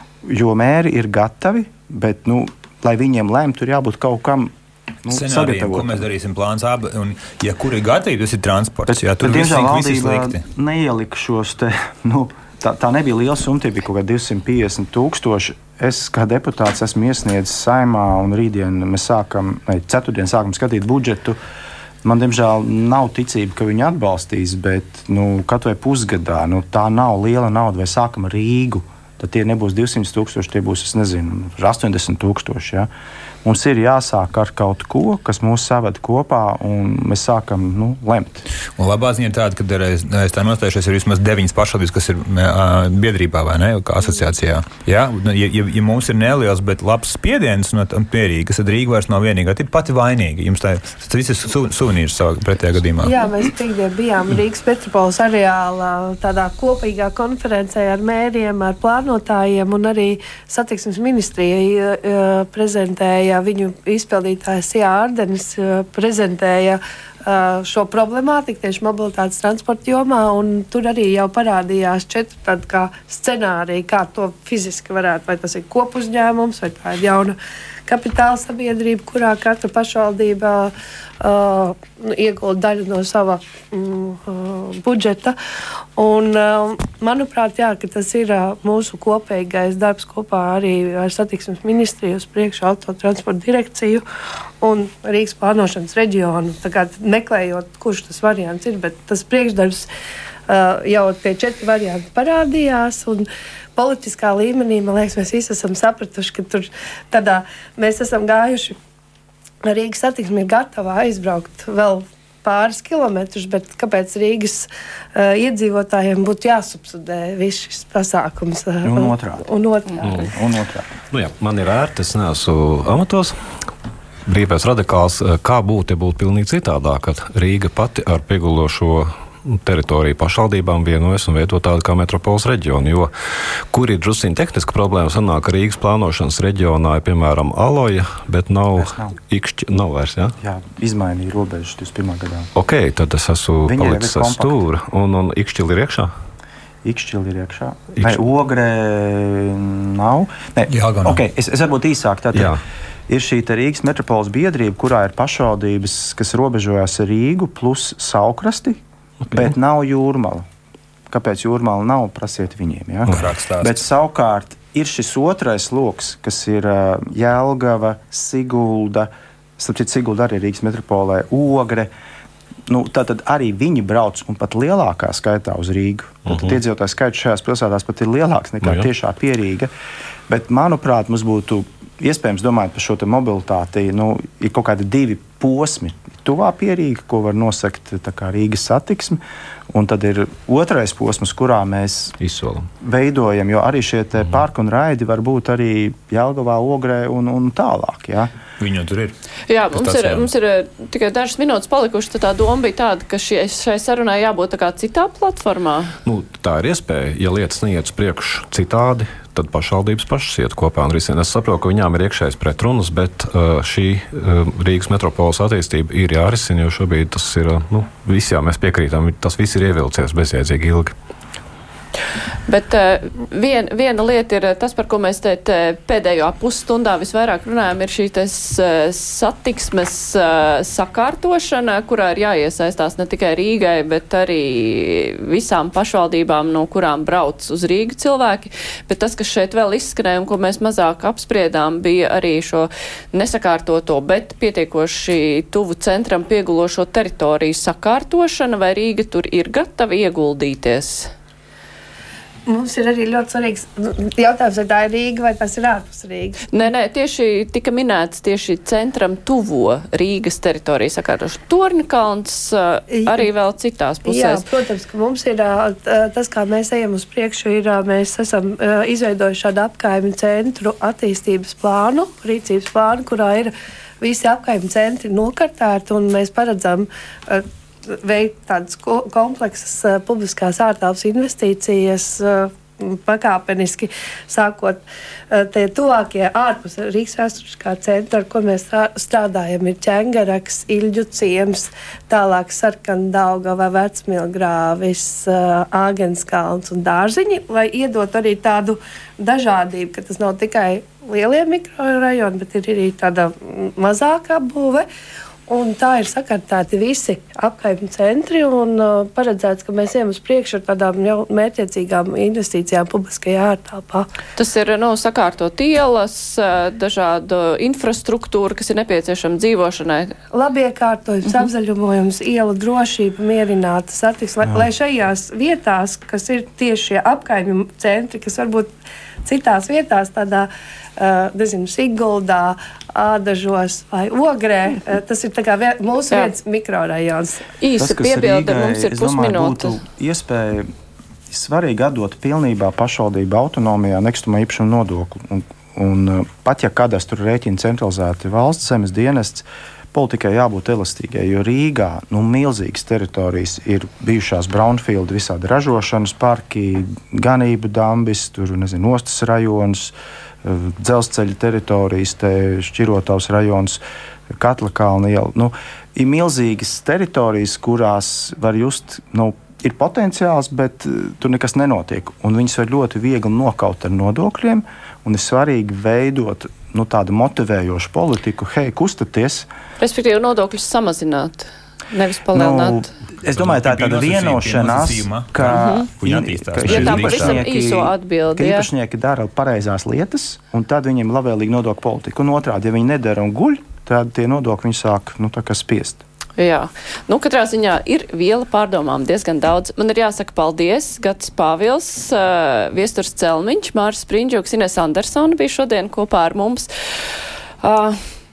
jo mēri ir gatavi, bet, nu, lai viņiem lemtu, ir jābūt kaut kam. Nu, Scenārijiem, ko mēs darīsim, plāns abi. Un, ja kur ir gatavība, tas ir transports. Bet, jā, tur diemžēl valdība neielika šos te, nu, tā, tā nebija liela summa, tie bija kaut kādi 250 tūkstoši. Es kā deputāts esmu iesniedzis saimā, un rītdien mēs sākam, ne, ceturtdien sākam skatīt budžetu. Man, diemžēl, nav ticība, ka viņi atbalstīs, bet nu, katru pusgadā nu, tā nav liela nauda. Vai sākam ar Rīgu, tad tie nebūs 200 tūkstoši, tie būs, nezinu, 80 tūkstoši. Ja? Mums ir jāsāk ar kaut ko, kas mūs saved kopā, un mēs sākam nu, lemt. Un labā ziņa ir tāda, ka reiz, reiz tā nostājušies ir vismaz deviņas pašvaldības, kas ir uh, biedrībā vai ne, kā asociācijā. Ja? Ja, ja, ja mums ir neliels, bet labs spiediens no pierīgas, tad Rīga vairs nav vienīgā. Tad pati vainīga. Jums tā, tas viss ir su, suvenīrs savā pretējā gadījumā. Jā, mēs tikdien bijām Rīgas metropoles areālā tādā kopīgā konferencē ar mēriem, ar plānotājiem un arī satiksmes ministrija uh, prezentēja ja viņu izpildītājs Jārdenis uh, prezentēja uh, šo problemātiku tieši mobilitātes transporta jomā, tur arī jau parādījās četri tādi scenāriji, kā to fiziski varētu, vai tas ir kopuzņēmums, vai tā ir jauna kapitāla sabiedrība, kurā katra pašvaldība uh, iegulda daļu no sava mm, uh, budžeta. Un, uh, manuprāt, jā, tas ir uh, mūsu kopīgais darbs kopā arī ar satiksmes ministriju, priekšu autotransporta direkciju un Rīgas plānošanas reģionu. Meklējot, kurš tas variants ir, bet tas priekšdarbs uh, jau tie četri varianti parādījās. Un, politiskā līmenī, man liekas, mēs visi esam sapratuši, ka tur tādā mēs esam gājuši. Rīgas satiksme ir gatava aizbraukt vēl pāris kilometrus, bet kāpēc Rīgas uh, iedzīvotājiem būtu jāsubsidē viss šis pasākums? Uh, un otrādi. Un otrādi. Mm. Un otrādi. Nu, jā, man ir ērti, es neesmu amatos. Brīvais radikāls, kā būtu, ja būtu pilnīgi citādāk, kad Rīga pati ar piegulošo teritoriju pašvaldībām vienojas un veido tādu kā metropoles reģionu. Jo kur ir drusciņa tehniska problēma, sanāk, Rīgas plānošanas reģionā ir piemēram Aloja, bet nav, nav. ikšķi, nav vairs. Ja? Jā, izmainīja robežas 21. gadā. Ok, tad es esmu Viņa palicis kompakta. stūra un, un ikšķili ir iekšā. Ikšķili ir iekšā. Ikšķi- Nē, ogre nav. Nē, Jelgava nav. okay, es, es varbūt īsāk. Tātad, Jā. ir šī te Rīgas metropoles biedrība, kurā ir pašvaldības, kas robežojas ar Rīgu, plus saukrasti, okay. bet nav jūrmala. Kāpēc jūrmala nav? Prasiet viņiem. Ja? Bet savukārt ir šis otrais lokus, kas ir uh, Jēlgava, Sigulda, starp citu, Sigulda arī Rīgas metropolē, Ogre. Nu, Tātad arī viņi brauc un pat lielākā skaitā uz Rīgu. Tad uh -huh. iedzīvotāju skaits šajās pilsētās pat ir lielāks nekā Nu no, jā. tiešā pierīga. Bet, manuprāt, mums būtu iespējams domāt par šo mobilitāti. Nu, ir kaut kādi divi posmi. Tuvā pierīga, ko var nosakt Rīgas satiksme, un tad ir otrais posms, kurā mēs Izsolam. veidojam, jo arī šie mm. parki un raidi var būt arī Jālgavā, Ogrē un, un tālāk. Ja? Viņi jau tur ir. Jā, Tas mums tāds, ir, jā. mums ir eh, tikai dažas minūtes palikušas. Tā doma bija tāda, ka šie, šai sarunai jābūt citā platformā. Nu, tā ir iespēja. Ja lietas neiet uz priekšu citādi, tad pašvaldības pašas iet kopā un risina. Es saprotu, ka viņām ir iekšējas pretrunas, bet uh, šī uh, Rīgas metropoles attīstība ir jārisina, jo šobrīd tas ir, uh, nu, visi jā, mēs piekrītam, tas viss ir ievilcies bezjēdzīgi ilgi. Bet uh, vien, viena lieta ir eh, tas, par ko mēs te, pēdējo pusstundā visvairāk runājam, ir šī tes, uh, satiksmes uh, sakārtošana, kurā ir jāiesaistās ne tikai Rīgai, bet arī visām pašvaldībām, no kurām brauc uz Rīgu cilvēki. Bet tas, kas šeit vēl izskanēja un ko mēs mazāk apspriedām, bija arī šo nesakārtoto, bet pietiekoši tuvu centram piegulošo teritoriju sakārtošana, vai Rīga tur ir gatava ieguldīties? Mums ir arī ļoti svarīgs jautājums, vai tā ir Rīga vai tas ir ārpus Rīgas. Nē, nē, tieši tika minēts tieši centram tuvo Rīgas teritoriju sakārtošanu. Torņkalns uh, arī vēl citās Jā, pusēs. protams, ka mums ir ā, t- tas, kā mēs ejam uz priekšu, ir mēs esam izveidojuši šādu apkaimju centru attīstības plānu, rīcības plānu, kurā ir visi apkaimju centri nokartēti, un mēs paredzam veikt tādas ko- kompleksas ā, publiskās ārtelpas investīcijas. ā, Pakāpeniski sākot ā, tie tuvākie ārpus Rīgas vēsturiskā centra, ar ko mēs strā- strādājam, ir ķēngaraks, Ilģu ciems, tālāk sarkandauga vai vecmilgrāvis, Āgenskalns un dārziņi, lai iedot arī tādu dažādību, ka tas nav tikai lielie mikrorajoni, bet ir arī tāda mazākā būve. Un tā ir sakārtēti visi apkaimņu centri un uh, paredzēts, ka mēs ejam uz priekšu ar tādām jau mērķiecīgām investīcijām publiskajā ārtelpā. Tas ir nu, sakārtot ielas, uh, dažādu infrastruktūru, kas ir nepieciešama dzīvošanai. Labi iekārtojums, mm -hmm. apzaļumojums, iela drošība, mierināta satiksme, lai, lai šajās vietās, kas ir tieši šie apkaimņu centri, kas varbūt citās vietās, tādā uh, nezinu, Siguldā, Ādažos vai Ogrē, uh, tas ir tā kā vie- mūsu Jā. viens mikrorajons. Īsa piebilde mums ir pusminūte. iespēja svarīgi atdot pilnībā pašvaldību autonomijā nekustamā īpašuma nodokli. Un, un uh, pat ja kadastru rēķina centralizēti valsts zemes dienests, politikai jābūt elastīgai, jo Rīgā nu, milzīgas teritorijas ir bijušās brownfield, visādi ražošanas parki, ganību dambis, tur nezinu, ostas rajonus, uh, dzelzceļa teritorijas, te šķirotavs rajons, Katla kalna iela. Nu, ir milzīgas teritorijas, kurās var just. Nu, Ir potenciāls, bet uh, tur nekas nenotiek. Un viņas var ļoti viegli nokaut ar nodokļiem. Un ir svarīgi veidot nu, tādu motivējošu politiku, hei, kustieties. Respektīvi, nodokļus samazināt, nevis palielināt. Nu, es domāju, tā ir tāda vienošanās, ka, Viņi in- attīstās. ka Ja īpašnieki- ka īpašnieki dara pareizās lietas, un tad viņiem ir labvēlīga nodokļu politika. Un otrādi, ja viņi nedara un guļ, tad tie nodokļi viņi sāk nu, tā kā spiest. Jā, nu, katrā ziņā ir viela pārdomām diezgan daudz. Man ir jāsaka paldies. Gatis Pāvils, uh, Viesturs Celmiņš, Māris Sprindžoks, Ines Andersona bija šodien kopā ar mums. Uh,